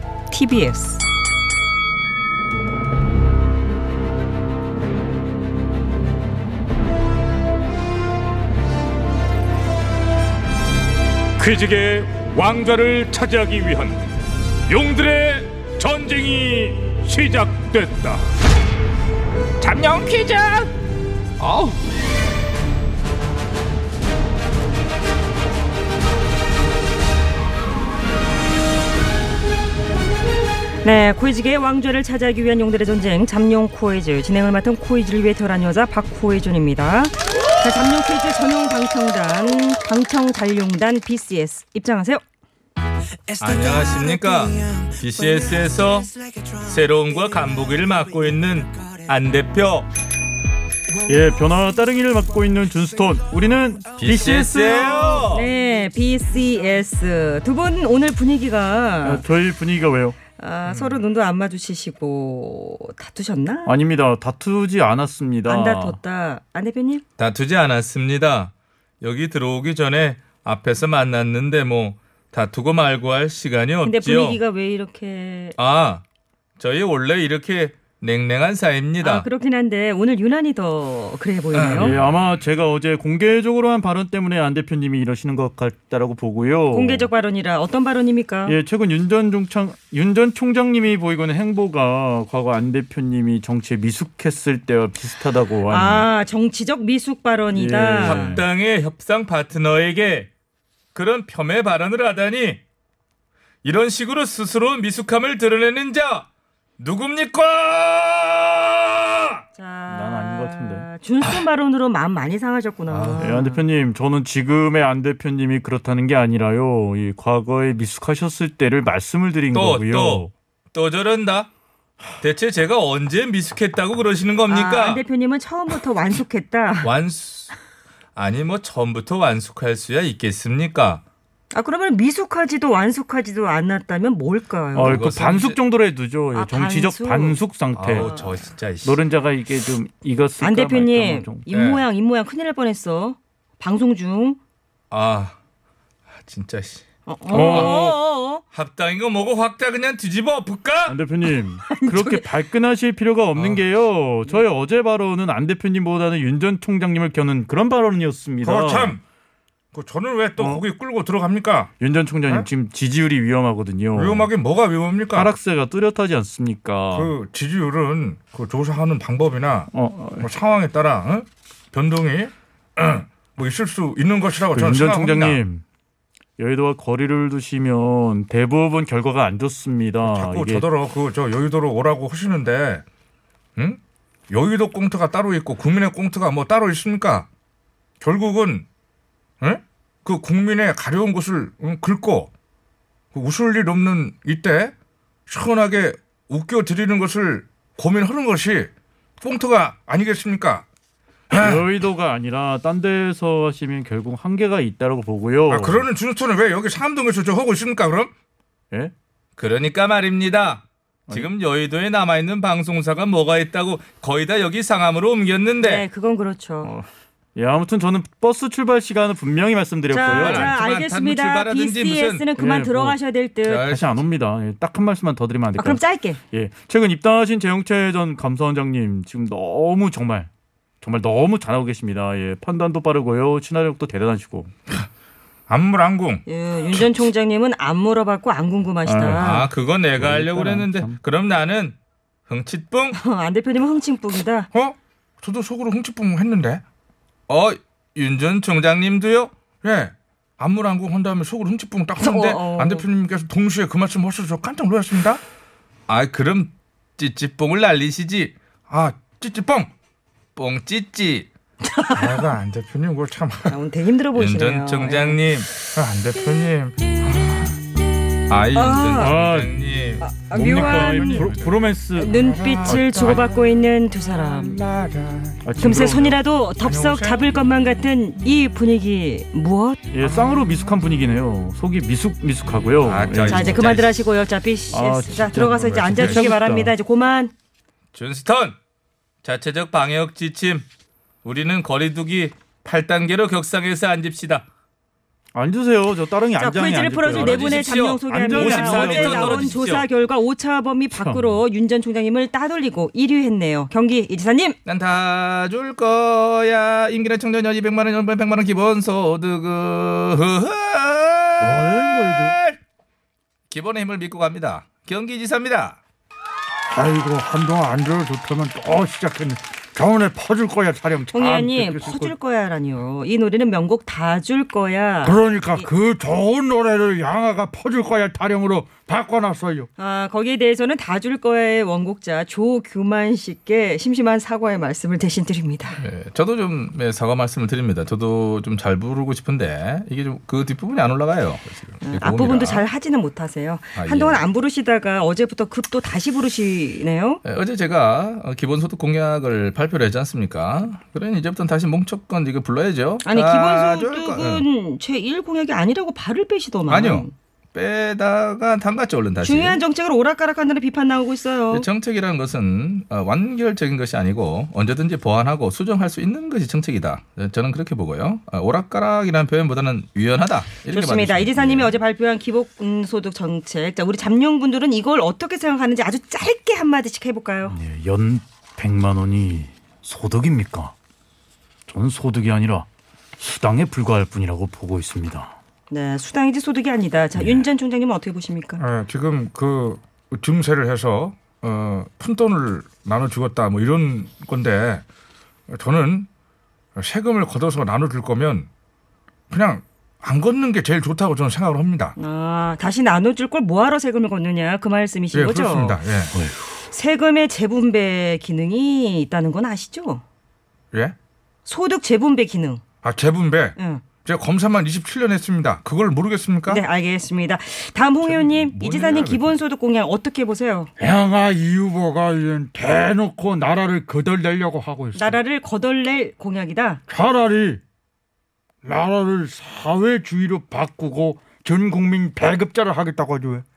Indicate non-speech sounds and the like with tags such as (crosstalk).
TBS 퀴즈계의 왕좌를 차지하기 위한 용들의 전쟁이 시작됐다. 잠룡 퀴즈. 어우. 네, 코이즈계의 왕좌를 차지하기 위한 용들의 전쟁 잠룡 코이즈 진행을 맡은 코이즈를 위해 태어난 여자 박코이준입니다. 자, 잠룡 코이즈 전용 방청단 방청달용단 BCS 입장하세요. 안녕하십니까. BCS에서 새로움과 간보기를 맡고 있는 안 대표 예, 변화와 따릉이를 맡고 있는 준스톤. 우리는 BCS예요. BCS예요. 네, BCS 두 분 오늘 분위기가 아, 저희 분위기가 왜요? 아, 서로 눈도 안 마주치시고 다투셨나? 아닙니다. 다투지 않았습니다. 안 다퉜다. 안 대표님? 다투지 않았습니다. 여기 들어오기 전에 앞에서 만났는데 뭐 다투고 말고 할 시간이 근데 없지요. 분위기가 왜 이렇게 아, 저희 원래 이렇게 냉랭한 사이입니다. 아, 그렇긴 한데 오늘 유난히 더 그래 보이네요. 예, 아마 제가 어제 공개적으로 한 발언 때문에 안 대표님이 이러시는 것 같다라고 보고요. 공개적 발언이라 어떤 발언입니까? 예, 최근 윤전 총장 윤전 총장님이 보이고는 행보가 과거 안 대표님이 정치에 미숙했을 때와 비슷하다고 하는. 아, 정치적 미숙 발언이다. 예. 합당의 협상 파트너에게 그런 폄훼 발언을 하다니 이런 식으로 스스로 미숙함을 드러내는 자 누굽니까? 자, 난 아닌 것 같은데. 준순 발언으로 마음 많이 상하셨구나. 예, 안 대표님, 저는 지금의 안 대표님이 그렇다는 게 아니라요. 이 과거에 미숙하셨을 때를 말씀을 드린 또 또 거고요. 또 저런다. 대체 제가 언제 미숙했다고 그러시는 겁니까? 아, 안 대표님은 처음부터 완숙했다. 완수 아니 뭐 처음부터 완숙할 수야 있겠습니까? 아, 그러면 미숙하지도 완숙하지도 않았다면 뭘까요? 어, 그 그것은 반숙 이제- 정도로 해도 예, 아, 정치적 반숙. 반숙, 상태. 아우 저 진짜 씨. 노른자가 이게 좀 익었을까 안 대표님, 말까 뭐 좀. 입모양, 입모양 큰일 날 뻔했어. 방송 중. 아 진짜 씨. 어, 어, 어, 어. 합당인 거 뭐고 확 다 그냥 뒤집어 엎을까? 안 (laughs) 대표님 그렇게 발끈하실 필요가 없는 게요. 저희 어제 발언은 안 대표님보다는 윤 전 총장님을 겨눈 그런 발언이었습니다. 그거 참. 그 저는 왜 또 어? 거기 끌고 들어갑니까? 윤 전 총장님 어? 지금 지지율이 네? 위험하거든요. 위험하게 뭐가 위험합니까? 어. 하락세가 뚜렷하지 않습니까? 그 지지율은 그 조사하는 방법이나 어, 어, 뭐 상황에 따라 어? 변동이 어, 뭐 있을 수 있는 것이라고 그 저는 윤 전 생각합니다. 총장님 여의도와 거리를 두시면 대법원 결과가 안 좋습니다. 자꾸 아, 이게 저더러 그 저 여의도로 오라고 하시는데 응? 여의도 꽁트가 따로 있고 국민의 꽁트가 뭐 따로 있습니까? 결국은 응? 그 국민의 가려운 곳을 응, 긁고 그 웃을 일 없는 이때 시원하게 웃겨 드리는 것을 고민하는 것이 꽁트가 아니겠습니까? 네. 여의도가 아니라 딴 데서 하시면 결국 한계가 있다라고 보고요. 아, 그러는 준수는 왜 여기 삼동에서 저 하고 있습니까? 그럼 예? 그러니까 말입니다. 지금 여의도에 남아있는 방송사가 뭐가 있다고 거의 다 여기 상암으로 옮겼는데 네, 그건 그렇죠. 예, 아무튼 저는 버스 출발 시간은 분명히 자, 말씀드렸고요. 자 출발, 알겠습니다. 출발하든지 무슨- BCS는 그만 예, 뭐. 들어가셔야 될 듯. 자, 다시 안 옵니다. 예, 딱 한 말씀만 더 드리면 안 아, 될까요? 그럼 짧게. 예, 최근 입당하신 재영채 전 감사원장님 지금 너무 정말 정말 너무 잘하고 계십니다. 예, 판단도 빠르고요, 친화력도 대단하시고. 안물안궁 예, 윤 전 총장님은 안 물어봤고 안 궁금하시다. 아 그거 그러니까 내가 하려고 그랬는데 참. 그럼 나는 흥칫뿡 (laughs) 안 대표님은 흥칭뿡이다. 어? 저도 속으로 흥칫뿡 했는데 어윤 전 총장님도요 예. 안물안궁 한 다음에 속으로 흠칫뿡 딱 하는데 어, 어. 안 대표님께서 동시에 그 말씀 하셔서 저 깜짝 놀랐습니다. 아 그럼 찌찌뽕을 날리시지 아 찌찌뽕. 뽕찌찌 아이고 안 대표님 그거 참. 아, 오늘 되게 힘들어 윤 보이시네요. 예. 전 총장님 아, 안 대표님. 아윤 전 아. 총장님 아, 네. 묘한 브로, 브로맨스. 눈빛을 주고받고 있는 두 사람. 아, 금세 징그러우네요. 손이라도 덥석 잡을 것만 같은 이 분위기 무엇? 예, 쌍으로 미숙한 분위기네요. 속이 미숙 미숙하고요. 아, 저- 예. 자 이제 진짜. 그만들 하시고요. 자 BCS 아, 자 진짜. 들어가서 이제 정말 진짜 앉아주시기 쉽다. 바랍니다. 이제 그만. 준스턴 자체적 방역 지침 우리는 거리두기 8단계로 격상해서 앉읍시다. 앉으세요. 저 따릉이 자, 안장에 퀴즈를 앉을 풀어줄 거예요. 네 분의 앉으십시오. 잠룡 소개합니다. 앉으십시오. 어제 나온 떨어지십시오. 조사 결과 오차 범위 밖으로 윤 전 총장님을 따돌리고 1위 했네요. 경기 이 지사님. 난 다 줄 거야. 임기나 청년여 200만 원, 연봉 100만 원 기본 소득을 기본의 힘을 믿고 갑니다. 경기지사입니다. 아이고 한동안 안 들어줬더면 또 시작했네. 병원에 퍼줄 거야 촬영. 홍참 아, 그, 의원님 듣겠을 퍼줄 거야라니요. 이 노래는 명곡 다 줄 거야. 예. 그러니까 그 좋은 노래를 양아가 퍼줄 거야 타령으로 바꿔놨어요. 아, 거기에 대해서는 다 줄 거야의 원곡자 조규만 씨께 심심한 사과의 말씀을 대신 드립니다. 예, 저도 좀 예, 사과 말씀을 드립니다. 저도 좀 잘 부르고 싶은데 이게 좀 그 뒷부분이 안 올라가요. 지금. 이 고음이라. 앞부분도 잘 하지는 못하세요. 네, 아, 예. 한동안 안 부르시다가 어제부터 급 또 다시 부르시네요. 예, 어제 제가 어, 기본소득 공약을 발표를 했지 않습니까? 그러니 이제부터는 다시 몽척건 이거 불러야죠. 아니 다 줄 거- 응. 기본소득은 제1 공약이 아니라고 발을 빼시더만. 예. 아니요. 빼다가 담갔죠 얼른 다시. 중요한 정책을 오락가락하느라 비판 나오고 있어요. 이 정책이라는 것은 어, 완결적인 것이 아니고 언제든지 보완하고 수정할 수 있는 것이 정책이다. 예, 저는 그렇게 보고요. 아, 오락가락이라는 표현보다는 유연하다. 이렇게 좋습니다. 봐주시면 이 지사님이 돼요. 어제 발표한 기본소득 정책. 자, 우리 잠룡분들은 이걸 어떻게 생각하는지 아주 짧게 한마디씩 해볼까요? 예, 연 100만 원이 소득입니까? 저는 소득이 아니라 수당에 불과할 뿐이라고 보고 있습니다. 네, 수당이지 소득이 아니다. 자, 윤 전 총장님은 어떻게 보십니까? 예, 지금 그 증세를 해서 어, 푼 돈을 나눠 주겠다 뭐 이런 건데 저는 세금을 걷어서 나눠 줄 거면 그냥 안 걷는 게 제일 좋다고 저는 생각을 합니다. 아, 다시 나눠줄 걸 뭐하러 세금을 걷느냐 그 말씀이신 예, 네, 거죠? 그렇습니다. 예. 세금의 재분배 기능이 있다는 건 아시죠? 예? 소득 재분배 기능. 예. 아, 재분배. 응. 제가 검사만 27년 했습니다. 그걸 모르겠습니까? 네, 알겠습니다. 다음 홍 의원님, 이 지사님 기본소득 공약 어떻게 보세요? 양아 이 후보가 이제 대놓고 나라를 거덜내려고 하고 있어. 나라를 거덜낼 공약이다. 차라리 나라를 사회주의로 바꾸고 전 국민 배급자를 하겠다고 하지 왜?